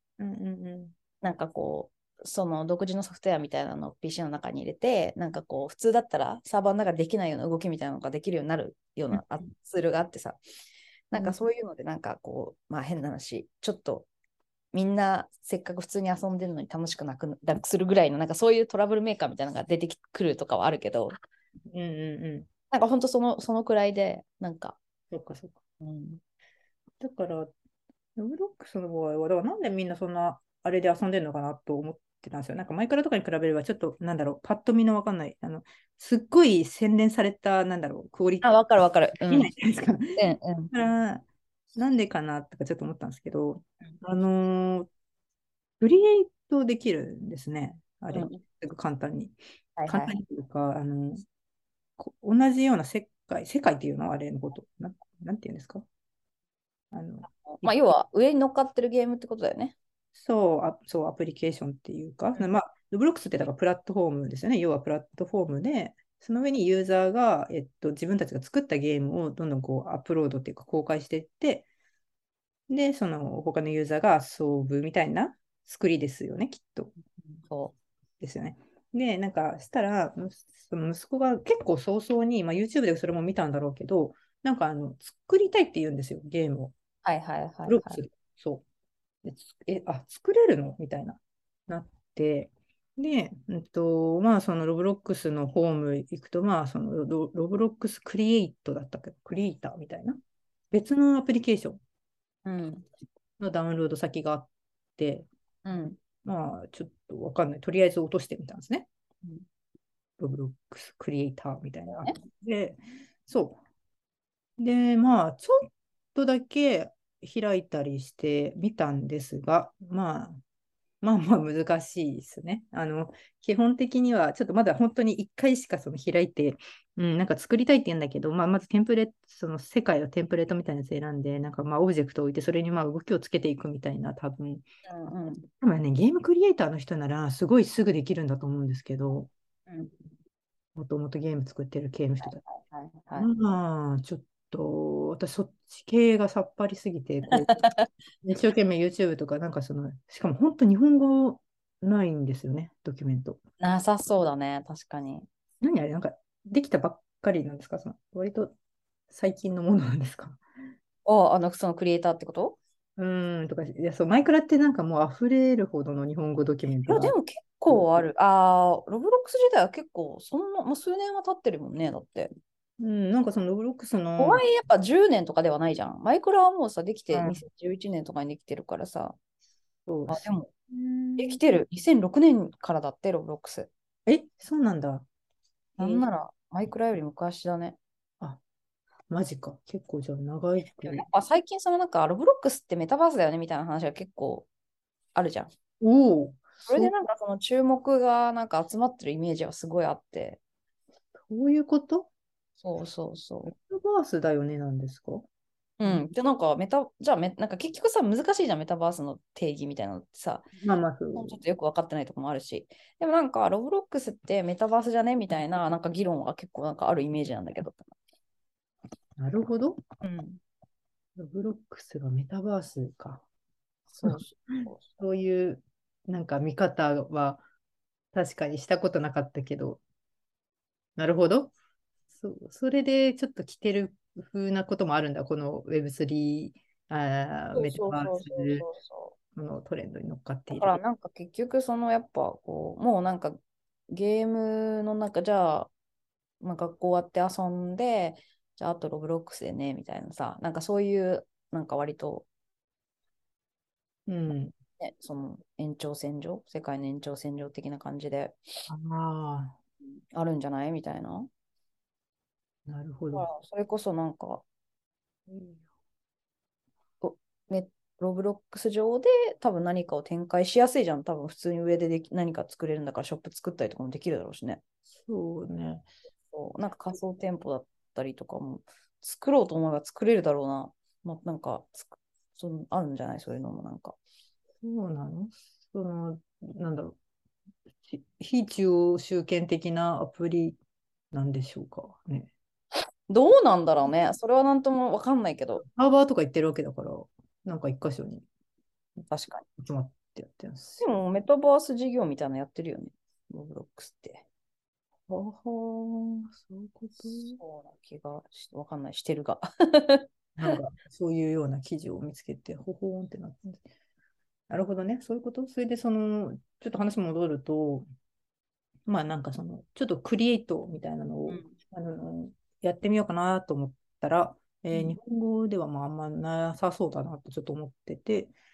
うんうんうなんかこう、その独自のソフトウェアみたいなのを PC の中に入れて、なんかこう、普通だったらサーバーの中でできないような動きみたいなのができるようになるようなあうんツールがあってさ、なんうかんそういうので、なんかこう、まあ変な話、ちょっとみんなせっかく普通に遊んでるのに楽しくなくなくするぐらいの、なんかそういうトラブルメーカーみたいなのが出てくるとかはあるけど、ん。うんうんうん。なんかほんとその、そのくらいで、なんか、そうか、そうか。うん、だから、ロブロックスの場合は、だからなんでみんなそんなあれで遊んでるのかなと思ってたんですよ。なんかマイクラとかに比べれば、ちょっとなんだろう、パッと見のわかんない、あの、すっごい洗練された、なんだろう、クオリティあ、わかるわかる。うん。見ないじゃないですか。だうんうんから、なんでかなとかちょっと思ったんですけど、あのークリエイトできるんですね。あれ、うんすぐ簡単に。はいは簡い単にというか、あの、こ同じような世界、世界っていうのあれのこと、なんなんていうんですかあの、まあ、要は上に乗っかってるゲームってことだよね。そう、あそう、アプリケーションっていうか、まあ、ロブロックスってだからプラットフォームですよね。要はプラットフォームで、その上にユーザーが、えっと、自分たちが作ったゲームをどんどんこうアップロードっていうか公開していって、で、その他のユーザーが遊ぶみたいな作りですよね、きっと。そですよね。で、なんかしたら、むその息子が結構早々に、まあ、YouTube でそれも見たんだろうけど、なんかあの作りたいって言うんですよ、ゲームを。う。はいはいはい、ロッはクい。ス。そう。でつえ、あ、作れるのみたいな、なって。で、うんと、まあ、そのロブロックスのホーム行くと、まあ、そのロロブロックスクリエイトだったっけど、クリエイターみたいな、別のアプリケーションうん。のダウンロード先があって、うん。まあ、ちょっとわかんない。とりあえず落としてみたんですねうん。ロブロックスクリエイターみたいな。で、そう。で、まあ、ちょっとだけ開いたりしてみたんですが、まあ、まあまあ難しいですね。あの、基本的には、ちょっとまだ本当に1回しかその開いて、うん、なんか作りたいって言うんだけど、まあ、まずテンプレート、その世界のテンプレートみたいなやつ選んで、なんかまあオブジェクトを置いて、それにまあ動きをつけていくみたいな、多分うん。うん。多分ね、ゲームクリエイターの人ならすごいすぐできるんだと思うんですけど、うんもともとゲーム作ってる系の人だと。はいはい。まあ、ちょっと、私そっち系がさっぱりすぎて、こ う一生懸命 YouTube とか、なんかその、しかも本当日本語ないんですよね、ドキュメント。なさそうだね、確かに。何あれ、なんかできたばっかりなんですかその割と最近のものなんですか おあの、そのクリエイターってことうーん、とか、いや、そう、マイクラってなんかもう溢れるほどの日本語ドキュメンいトや、がでも結構ある。ああ、ロブロックス自体は結構、そんな、もう数年は経ってるもんね、だって。うん、なんかそのロブロックスの、怖い、やっぱ10年とかではないじゃん。マイクラはもうさ、できてうん2011年とかにできてるからさ。そうあ、でも、うんできてる。2006年からだって、ロブロックス。え、そうなんだ。なんなら、マイクラより昔だね。マジか。結構じゃあ長いくでらもいやっぱ最近そのなんかロブロックスってメタバースだよねみたいな話が結構あるじゃん。おお、それそでうなんかその注目がなんか集まってるイメージはすごいあって。ういうことそうそうそメタバースだよねなんですかう。うん。で、なんかメタ、じゃあめ、なんか結局さ、難しいじゃん、メタバースの定義みたいなのってさ、まあまあそう。もうちょっとよく分かってないとこもあるし、でもなんか、ロブロックスってメタバースじゃねみたいな、なんか議論が結構なんかあるイメージなんだけど。なるほど。 うん。ロブロックスがメタバースか。そうそうそう。そういうなんか見方は確かにしたことなかったけど。なるほど。そうそれでちょっと着てる風なこともあるんだ。この Web3、あーメタバーそうそうそうスそうそうのトレンドに乗っかっていだる。からなんか結局そのやっぱこうもうなんかゲームの中じゃあ、まあ、学校終わって遊んでじゃああとロブロックスでねみたいなさなんかそういうなんか割と、うん。ね、その延長線上世界の延長線上的な感じでああるんじゃないみたいなあ、なるほだからど。それこそなんかねロブロックス上で多分何かを展開しやすいじゃん多分普通に上ででき何か作れるんだからショップ作ったりとかもできるだろうしねそうね。そうなんか仮想店舗だったりとかも作ろうと思えば作れるだろうな。まあ、なんかつくそのあるんじゃないそういうのもなんか。そうなのその、なんだろう。ひ非中央集権的なアプリなんでしょうかね。どうなんだろうね。それはなんともわかんないけど、サーバーとか行ってるわけだから、なんか一箇所に確かに。集まってやってるんですでよ。もメタバース事業みたいなのやってるよね。ロブロックスって。ははそういうこそうな気がしわかんない。してるが。となんか、そういうような記事を見つけて、ほほーんってなってるなるほどね、そういうこと。それで、その、ちょっと話戻ると、まあなんかその、ちょっとクリエイトみたいなのを、あのやってみようかなと思ったら、えーうん日本語ではまああんまなさそうだなってちょっと思ってて、